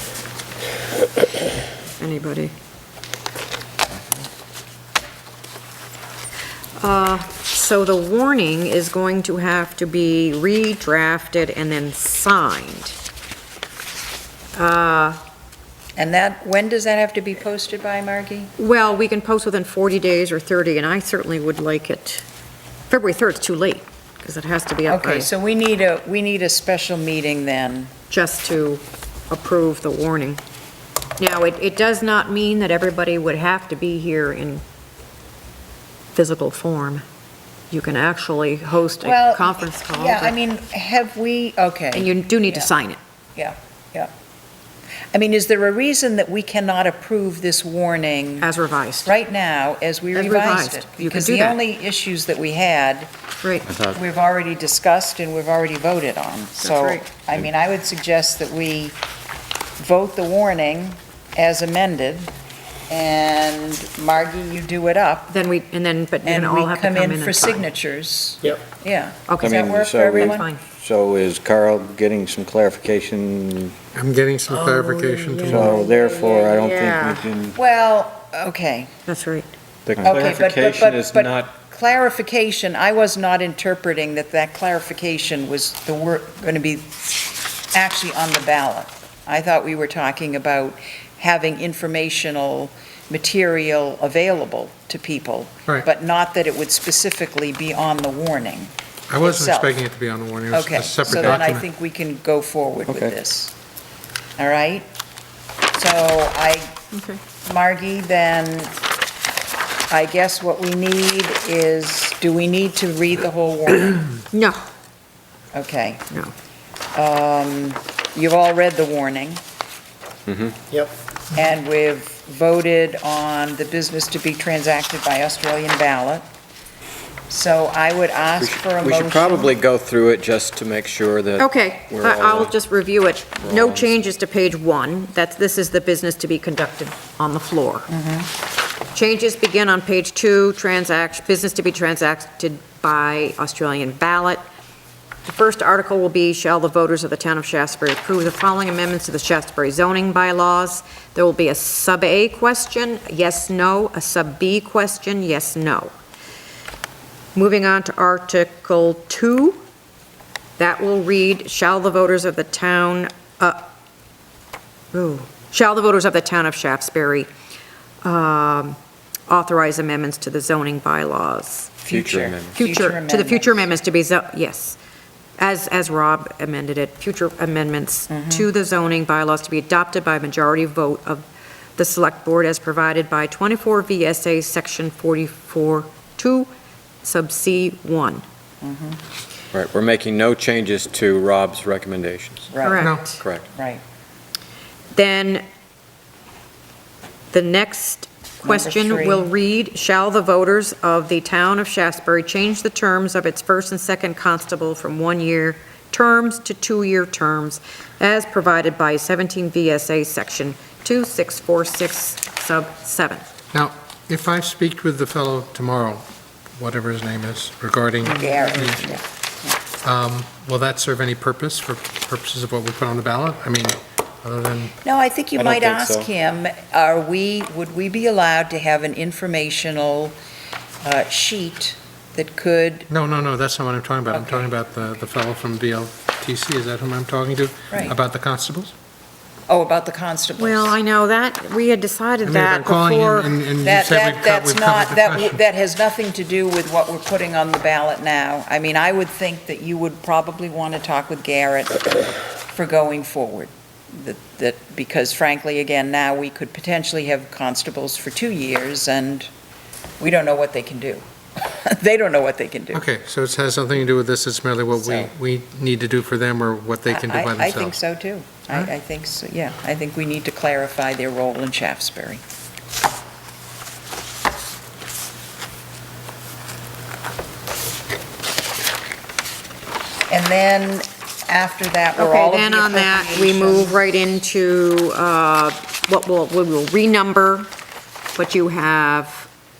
uh, Anybody? Uh, So the warning is going to have to be redrafted and then signed. Uh, And that, when does that have to be posted by, Margie? Well, we can post within 40 days or 30, and I certainly would like it, February 3rd is too late, because it has to be up by, Okay, so we need a, we need a special meeting then. just to approve the warning. Now, it, it does not mean that everybody would have to be here in physical form. You can actually host a Well, conference call, Yeah, I but- mean, have we, and okay. you do need to yeah. sign it. I mean, is there a reason that we cannot approve this warning As revised, right now as we As revised it? revised, you can Because do the that. only issues that we had, right. I thought, we've already discussed and we've already voted on. So, right. I mean, I would suggest that we vote the warning as amended, and Margie, you do it up, Then we, and then, but you're and gonna all we have to come come in in and for sign. signatures. Yep. Yeah. Okay. Does that work for so we- That's everyone? fine. so is Carl getting some clarification? I'm getting some Oh, clarification yeah, tomorrow. So therefore, I don't Yeah. think we can, Well, okay. That's right. the Okay, but- but- clarification but- is but not, Clarification, I was not interpreting that that clarification was the word, going to be actually on the ballot. I thought we were talking about having informational material available to people, Right. but not that it would specifically be on the warning. I wasn't itself. expecting it to be on the warning, it was Okay, a so separate then I document. think we can go forward with Okay. this. All right? So I, Okay. Margie, then, I guess what we need is, do we need to read the whole warning? No, Okay. No. Um, You've all read the warning, Mm-hmm. Yep. and we've voted on the business to be transacted by Australian ballot. So I would we ask for a should- motion. we should probably go through it just to make sure that. okay, We're I- all- I'll just review it. We're No all- changes to page one, that's, this is the business to be conducted on the floor. Mm-hmm. Changes begin on page two, transact, business to be transacted by Australian ballot. The first article will be, shall the voters of the town of Shaftesbury approve the following amendments to the Shaftesbury zoning bylaws? There will be a sub-A question, yes, no, a sub-B question, yes, no. Moving on to Article two, that will read, shall the voters of the town, uh, ooh, shall the voters of the town of Shaftesbury um, authorize amendments to the zoning bylaws? Future amendments. Future, to the future amendments. amendments to be, zo- yes, as, as Rob amended it, future amendments to the zoning bylaws to be adopted by majority vote of the select board as provided by 24 VSA Section 44-2, sub C 1. Right, we're making no changes to Rob's recommendations, Right, Correct. correct? right. Then the next question three. will read, shall the voters of the town of Shaftesbury change the terms of its first and second constable from one-year terms to two-year terms as provided by 17 VSA Section 2646 sub 7? If I speak with the fellow tomorrow, whatever his name is, regarding, Gary, yeah. Mm-hmm. um, will that serve any purpose for purposes of what we put on the ballot? I mean, other than, No, I think you I don't might think ask so. him, are we, would we be allowed to have an informational uh, sheet that could, no, no, no, that's not what I'm talking about. I'm Okay. talking about the, the fellow from BLTC, is that whom I'm talking to? Right. About the constables? oh, about the constables? Well, I know that, we had I decided mean, if that I'm calling him before. and- and you That, said we've that, cut- that's we've covered not, the that, w- question. that has nothing to do with what we're putting on the ballot now. I mean, I would think that you would probably want to talk with Garrett for going forward. That, that, because frankly, again, now we could potentially have constables for two years and we don't know what they can do. They don't know what they can do. Okay, so it has something to do with this, it's merely what we, So- we need to do for them or what they can do I- by I- I think themselves? so, too. Alright. I, I think, so. yeah, I think we need to clarify their role in Shaftesbury. And then, after that, we're all Okay, of then the on that, we appropriations. move right into uh, what will, we will renumber, but you have